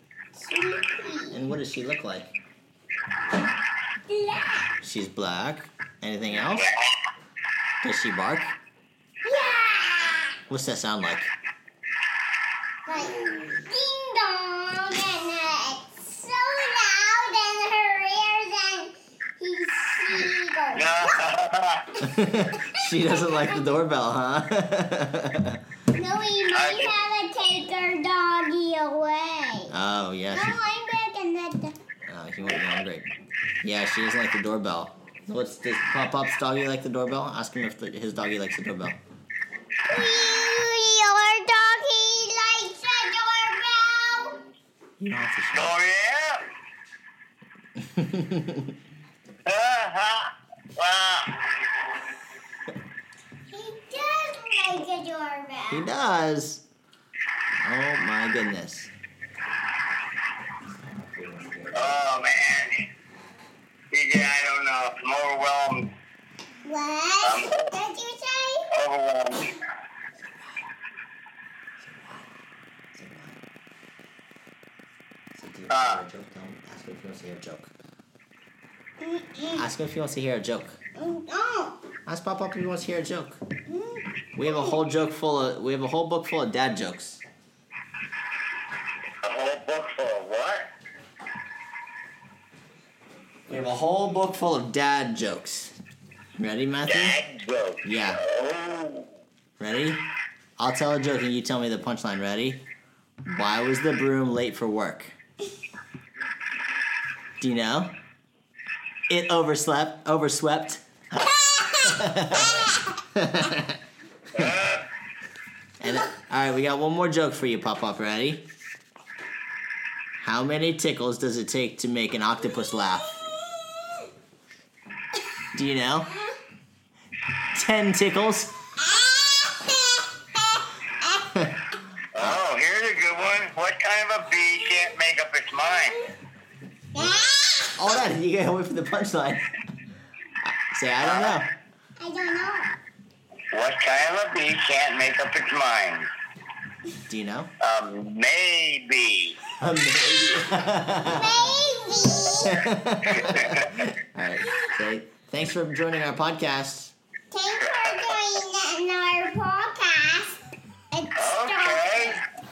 Sleepy. And what does she look like? Black. She's black. Anything else? Does she bark? Yeah. What's that sound like? Like ding dong, and uh, it's so loud in her ears, and he she goes. No. she doesn't like the doorbell, huh? No, we might have to take her doggy away. oh yeah, No, she, I'm back in that. do- oh, she won't be hungry. Yeah, she doesn't like the doorbell. What's does Pop Pop's doggy like the doorbell? Ask him if the, his doggy likes the doorbell. Do your doggy likes the doorbell? You don't have to shout. oh yeah. Uh-huh. Wow. He does like the doorbell. he does. Oh my goodness. Oh man. Yeah, I don't know. I'm overwhelmed. What? Did you say? Overwhelmed. So do you Ah. have a joke? Tell him. Ask him if he wants to hear a joke. Ask him if he wants to hear a joke. Oh, Ask Pop Up if he wants to hear a joke. We have a whole joke full of we have a whole book full of dad jokes. A whole book full of what? We have a whole book full of dad jokes. Ready, Matthew? Dad jokes. Yeah. Oh. Ready? I'll tell a joke and you tell me the punchline. Ready? Why was the broom late for work? Do you know? It overslept, overswept. and all right, we got one more joke for you, Pop Up. Ready? How many tickles does it take to make an octopus laugh? Do you know? Ten tickles. Oh, here's a good one. What kind of a bee can't make up its mind? Hold on, you gotta wait for the punchline. Say, I don't know. I don't know. What kind of a bee can't make up its mind? Do you know? Um, maybe. Baby, Alright, say, thanks for joining our podcast. thanks for doing that in our podcast. It's